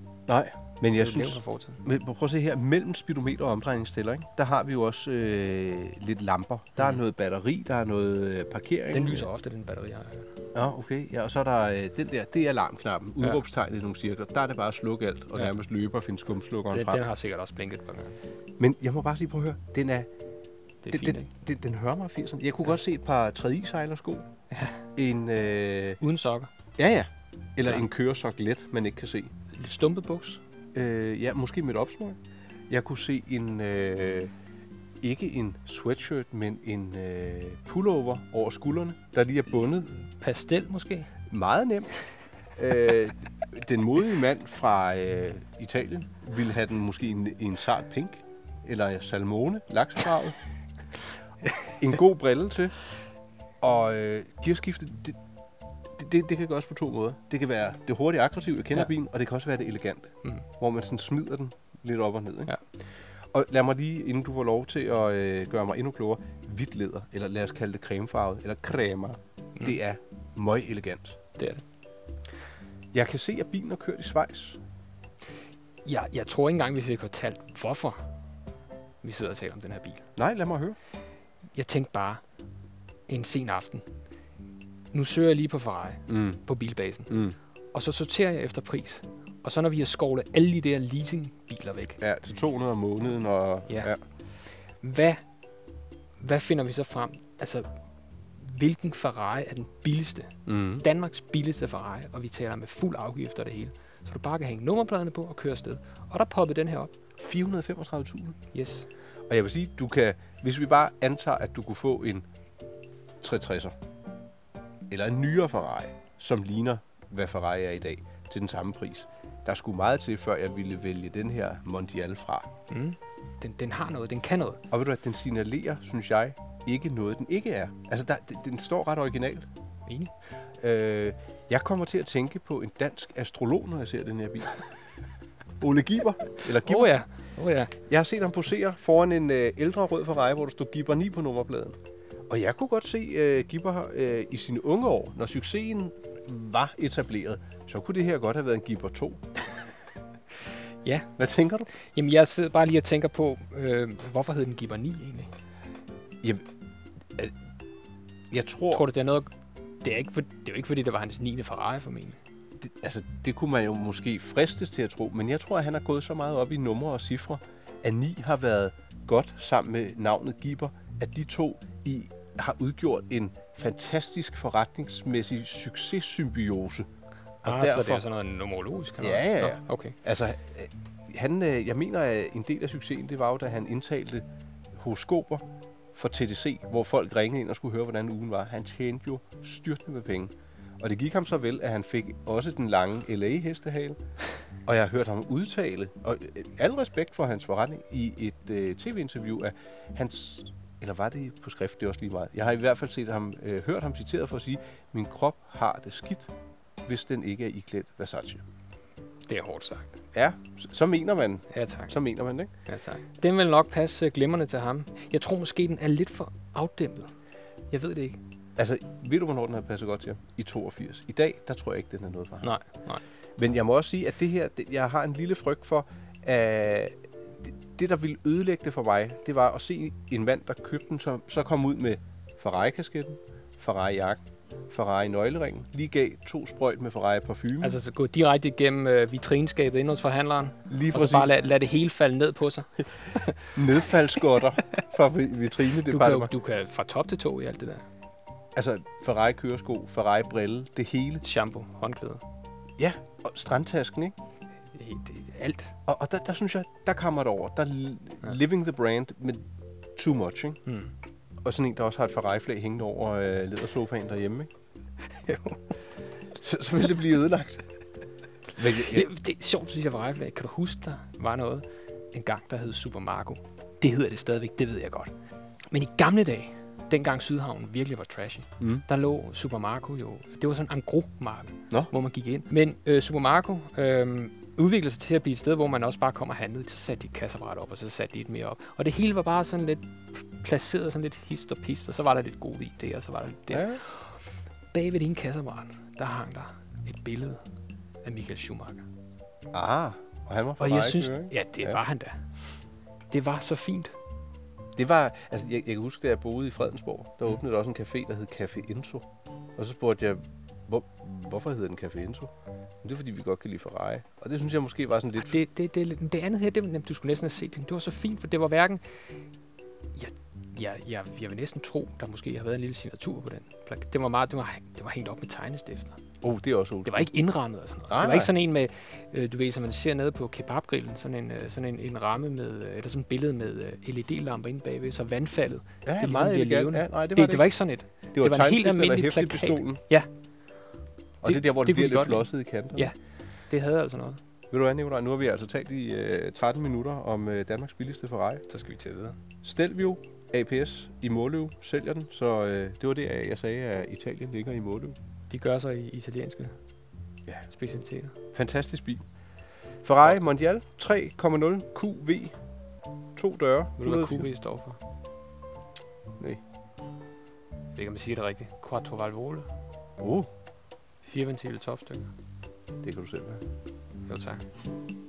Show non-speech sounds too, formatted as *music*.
Nej, men jeg synes... synes... Men prøv at se her, mellem speedometer og omdrejningstæller, ikke? der har vi jo også øh, lidt lamper. Der er Mhm. noget batteri, der er noget øh, parkering. Den lyser ofte, den batteri har. Ja, okay. Ja, og så er der øh, den der, det er alarmknappen. Ja. Udråbstegnet i nogle cirkler. Der er det bare at slukke alt og Ja. nærmest løbe og finde skumslukkeren Den, frem. den har sikkert også blinket på gange. Men jeg må bare sige, prøv at høre, den er, Det er den, fint, den, ikke? den, den hører mig 80'erne. Jeg kunne Ja. godt se et par 3 sejlersko Ja. En, øh, Uden sokker. ja ja, eller Ja. en køresok let, man ikke kan se. Lidt stumpet buks. Øh, ja, måske med et opsmøg. Jeg kunne se en, øh, ikke en sweatshirt, men en øh, pullover over skuldrene, der lige er bundet. Pastel måske? Meget nemt. øh, den modige mand fra øh, Italien ville have den måske i en, i en sart pink, eller salmone, laksefarvet. en god brille til. Og øh, gearskiftet, det, det, det, det kan gøres på to måder. Det kan være det hurtige aggressive, jeg kender Ja. ja. bilen, og det kan også være det elegante Mm. hvor man sådan smider den lidt op og ned. Ikke? Ja. Og lad mig lige, inden du får lov til at øh, gøre mig endnu klogere, hvidt læder, eller lad os kalde det cremefarvet, eller cremer, mm. det er møg elegant. Det er det. Jeg kan se, at bilen har kørt i Schweiz. Jeg, jeg tror ikke engang, vi fik fortalt, hvorfor vi sidder og taler om den her bil. Nej, lad mig høre. Jeg tænkte bare, en sen aften. Nu søger jeg lige på Ferrari, Mm. på bilbasen, Mm. og så sorterer jeg efter pris. Og så når vi har skovlet alle de der leasingbiler væk, Ja, til 200 om måneden. Og, Ja. hvad, hvad finder vi så frem? Altså, hvilken Ferrari er den billigste? Mm. Danmarks billigste Ferrari, og vi taler med fuld afgift og det hele. Så du bare kan hænge nummerpladerne på og køre afsted. Og der poppede den her op. 435.000. Yes. Og jeg vil sige, du kan, hvis vi bare antager, at du kunne få en 360'er, eller en nyere Ferrari, som ligner, hvad Ferrari er i dag, til den samme pris. Der skulle meget til, før jeg ville vælge den her Mondial fra. Mm. Den, den har noget, den kan noget. Og ved du at den signalerer, synes jeg, ikke noget, den ikke er. Altså, der, den- den står ret originalt. Enig. Øh, jeg kommer til at tænke på en dansk astrolog, når jeg ser den her bil. Ole Giber, eller Giber. Åh oh, ja, åh oh, ja. Jeg har set ham posere foran en øh, ældre rød Ferrari, hvor der stod Gibber 9 på nummerpladen. Og jeg kunne godt se øh, Gibber øh, i sine unge år, når succesen var etableret, så kunne det her godt have været en Gibber 2. Ja. Hvad tænker du? Jamen, jeg sidder bare lige og tænker på, øh, hvorfor hed den Gibber 9 egentlig? Jeg tror, Tror du, det er noget... Det er, ikke for, det er jo ikke, fordi det var hans 9. Ferrari, formentlig. det, altså, det kunne man jo måske fristes til at tro, men jeg tror, at han har gået så meget op i numre og cifre, at 9 har været godt sammen med navnet Gibber, at de to i, har udgjort en fantastisk forretningsmæssig successymbiose. Og ah, derfor... så det er sådan noget numerologisk? eller Ja, hvad? ja, ja. Nå, okay. Altså, øh, han, øh, jeg mener, at en del af succesen, det var jo, da han indtalte horoskoper for TDC, hvor folk ringede ind og skulle høre, hvordan ugen var. Han tjente jo styrtende med penge. Og det gik ham så vel, at han fik også den lange LA-hestehale. Og jeg har hørt ham udtale, og øh, al respekt for hans forretning, i et øh, tv-interview, at hans, eller var det på skrift, det er også lige meget. Jeg har i hvert fald set ham, øh, hørt ham citeret for at sige, min krop har det skidt, hvis den ikke er iklædt Versace. Det er hårdt sagt. Ja, så, så mener man. Ja tak. Så mener man det, ikke? ja, tak. Den vil nok passe øh, glimrende til ham. Jeg tror måske, den er lidt for afdæmpet. Jeg ved det ikke. Altså, ved du, hvornår den har passet godt til ham? I 82. I dag, der tror jeg ikke, den er noget for ham. Nej, nej. Men jeg må også sige, at det her, det, jeg har en lille frygt for, at det, det, der ville ødelægge det for mig, det var at se en mand, der købte den, som så kom ud med Ferrari-kasketten, Ferrari-jakken, Ferrari-nøgleringen, lige gav to sprøjt med Ferrari-parfume. Altså, så gå direkte igennem øh, vitrinskabet inde hos forhandleren, lige og så bare lad, lad det hele falde ned på sig. *laughs* nedfaldsgodter fra Du kan, jo, vitrinedepartementet. du kan fra top til to i alt det der. Altså, Ferrari-køresko, Ferrari-brille, det hele. Shampoo, håndklæde, Ja, og strandtasken, ikke? det, det, alt. Og, og der, der synes jeg, der kommer det over. Der er Ja. ja. living the brand, men too much, ikke? Mm. Og sådan en, der også har et Ferrari-flag hængende over øh, ledersofaen derhjemme, ikke? *laughs* Jo. Så, så vil det blive ødelagt. Men, jeg, jeg, Det, det er sjovt, synes jeg, var Kan du huske, der var noget en gang, der hed Super Marco? Det hedder det stadigvæk, det ved jeg godt. Men i gamle dage, dengang Sydhavn virkelig var trashy, mm. der lå Super Marco jo, det var sådan en gros marked, Nå. hvor man gik ind. Men øh, Super Marco øh, udviklede sig til at blive et sted, hvor man også bare kom og handlede. Så satte de et kasseapparat op, og så satte de et mere op. Og det hele var bare sådan lidt placeret sådan lidt hist og pist, og så var der lidt god i det, og så var der lidt der. Ja. Bag ved din kasseapparat, der hang der et billede af Michael Schumacher. Ah, og han var Og Ferrari jeg synes, ikke? ja, det Ja. var han da. Det var så fint. Det var, altså jeg, jeg kan huske, da jeg boede i Fredensborg, der åbnede der også en café, der hed Café Enzo. Og så spurgte jeg, hvor, hvorfor hedder den Café Enzo? Men det er, fordi vi godt kan lide Ferrari. Og det synes jeg måske var sådan lidt... Det, det, det, det, det andet her, det, var nemt. du skulle næsten have set det. Det var så fint, for det var hverken... Jeg, jeg, jeg, jeg vil næsten tro, der måske har været en lille signatur på den. plak- Det var, meget, det var, det var hængt op med tegnestifter. Oh, det er også old Det var ikke indrammet og sådan noget. Nej, det var nej. ikke sådan en med, øh, du ved, som man ser nede på kebabgrillen, sådan en, øh, sådan en, en ramme med, øh, eller sådan et billede med øh, LED-lamper inde bagved, så vandfaldet. Det, ja, ligesom meget bliver elegant. levende. Ja, nej, det, det, var det, det var ikke sådan et. ikke. Det var, det var en helt tegnstift eller almindelig hæftet plakat. pistolen. Ja. Og det, er der, hvor det, det bliver kunne de lidt godt lide. flosset i kanterne. Ja. Det havde altså noget. Ved du hvad, Nicolaj, nu har vi altså talt i øh, 13 minutter om øh, Danmarks billigste Ferrari. Så skal vi til videre. Stelvio APS i Måløv sælger den, så øh, det var det, jeg sagde, at Italien ligger i Måløv. De gør sig i italienske Ja. specialiteter. Fantastisk bil. Ferrari Mondial 3,0 QV. To døre. Ved du, hvad 104. QV står for? Nej. Jeg ved ikke, om jeg siger det rigtigt. Quattro valvole. Oh, Fireventile topstykker. det kan du selv være. Jo tak.